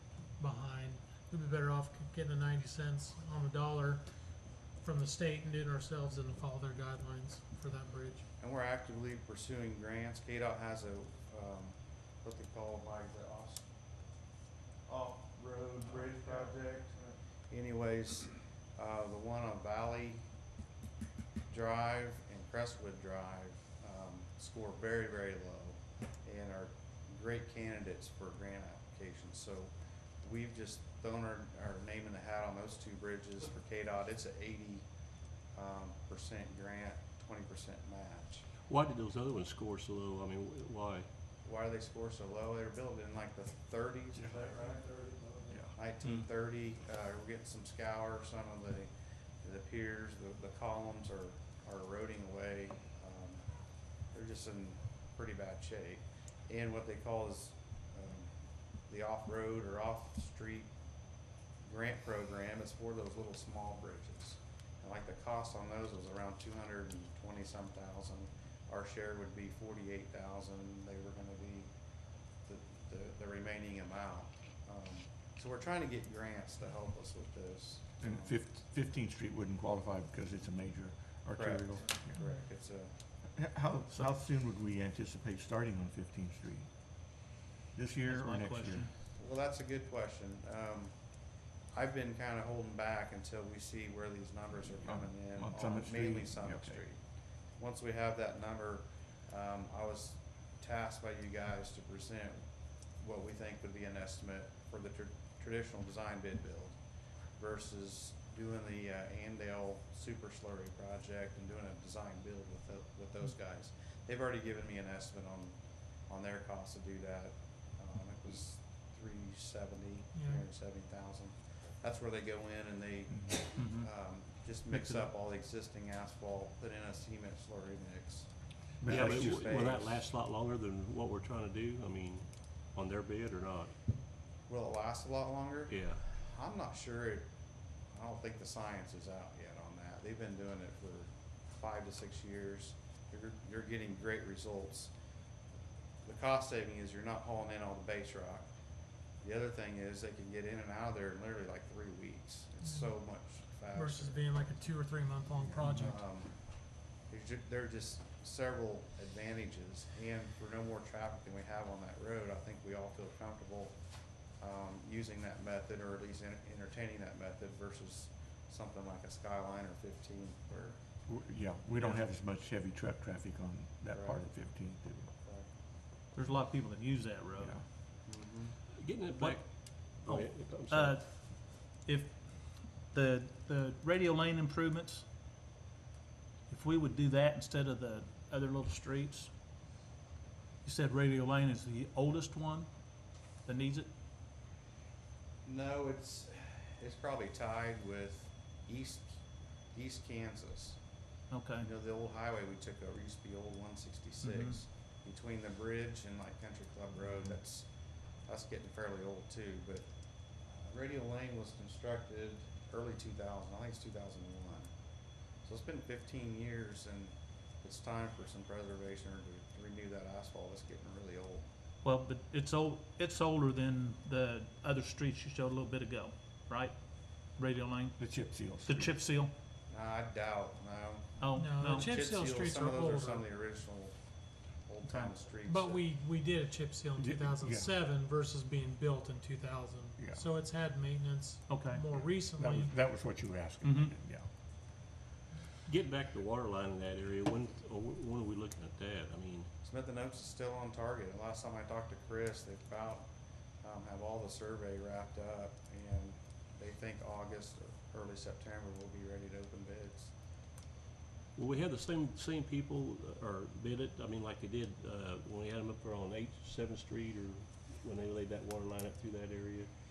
behind. We'd be better off getting the ninety cents on the dollar from the state and doing it ourselves and follow their guidelines for that bridge. And we're actively pursuing grants. KDOT has a, um, what they call like the off, off-road bridge project. Anyways, uh, the one on Valley Drive and Crestwood Drive, um, score very, very low and are great candidates for grant applications. So we've just thrown our, our name in the hat on those two bridges for KDOT. It's an eighty, um, percent grant, twenty percent match. Why did those other ones score so low? I mean, wh- why? Why do they score so low? They were built in like the thirties, is that right? Nineteen thirty, uh, we're getting some scour, some of the, the piers, the, the columns are, are eroding away. Um, They're just in pretty bad shape. And what they call is, um, the off-road or off-street grant program is for those little small bridges. And like the cost on those was around two hundred and twenty-some thousand. Our share would be forty-eight thousand. They were gonna be the, the, the remaining amount. Um, So we're trying to get grants to help us with this. And Um, Fif- Fifteenth Street wouldn't qualify because it's a major arterial. Yeah. Um, Correct, it's a, H- How, so how soon would we anticipate starting on Fifteenth Street? This year or That's my next year? question. well, that's a good question. Um, I've been kinda holding back until we see where these numbers are coming in Oh, On on Summit Street? mainly Yeah, Summit okay. Street. Once we have that number, um, I was tasked by you guys to present what we think would be an estimate for the tr- traditional design bid build versus doing the uh, Andale Super Slurry project and doing a design build with tho- with those guys. They've already given me an estimate on, on their cost to do that. Um, it was three seventy, Yeah. three hundred seventy thousand. That's where they go in and they, Mm-hmm. um, just mix Mix it up. up all the existing asphalt, put in a cement slurry mix. But Yeah, that's but just- w- will that phase. last a lot longer than what we're trying to do? I mean, on their bid or not? Will it last a lot longer? Yeah, I'm not sure. It, I don't think the science is out yet on that. They've been doing it for five to six years. You're, you're getting great results. The cost saving is you're not hauling in all the base rock. The other thing is they can get in and out of there in literally like three weeks. It's so much faster. Versus being like a two or three month long project. Um, there's ju- there are just several advantages, and for no more traffic than we have on that road, I think we all feel comfortable, um, using that method, or at least en- entertaining that method versus something like a Skyline or fifteen, or, w- Yeah, we don't have as much heavy truck traffic on that part Right. of Fifteenth. There's a lot of people that use that road. getting it What- back. Oh, oh, I'm Uh, sorry. if the, the radio lane improvements, if we would do that instead of the other little streets, you said radio lane is the oldest one that needs it? No, it's, it's probably tied with East, East Kansas. Okay, You know, the old highway we took over used to be old one sixty-six, Mm-hmm. between the bridge and like Country Club Road, that's, that's getting fairly old too, but uh, Radio Lane was constructed early two thousand, I think it's two thousand and one. So it's been fifteen years and it's time for some preservation or to renew that asphalt, it's getting really old. well, but it's old, it's older than the other streets you showed a little bit ago, right? Radio lane, The chip seal. the street. chip seal, Nah, I doubt, no. oh, No, no, the chip seal streets Some are of those are some of older. the original old time streets. But that- we, we did a chip seal in Yeah, two yeah. thousand seven versus being built in two thousand. Yeah. So it's had maintenance okay. more That recently. was, that was what you were asking, Mhm. yeah. Getting back to the water line in that area, when, oh, wh- when are we looking at that? I mean, Smith and Oaks is still on target. The Last time I talked to Chris, they about um, have all the survey wrapped up, and they think August or early September we'll be ready to open bids. will we have the same, same people uh, or bid it? I mean, like they did, uh, when we had them up there on Eighth, Seventh Street or when they laid that water line up through that area?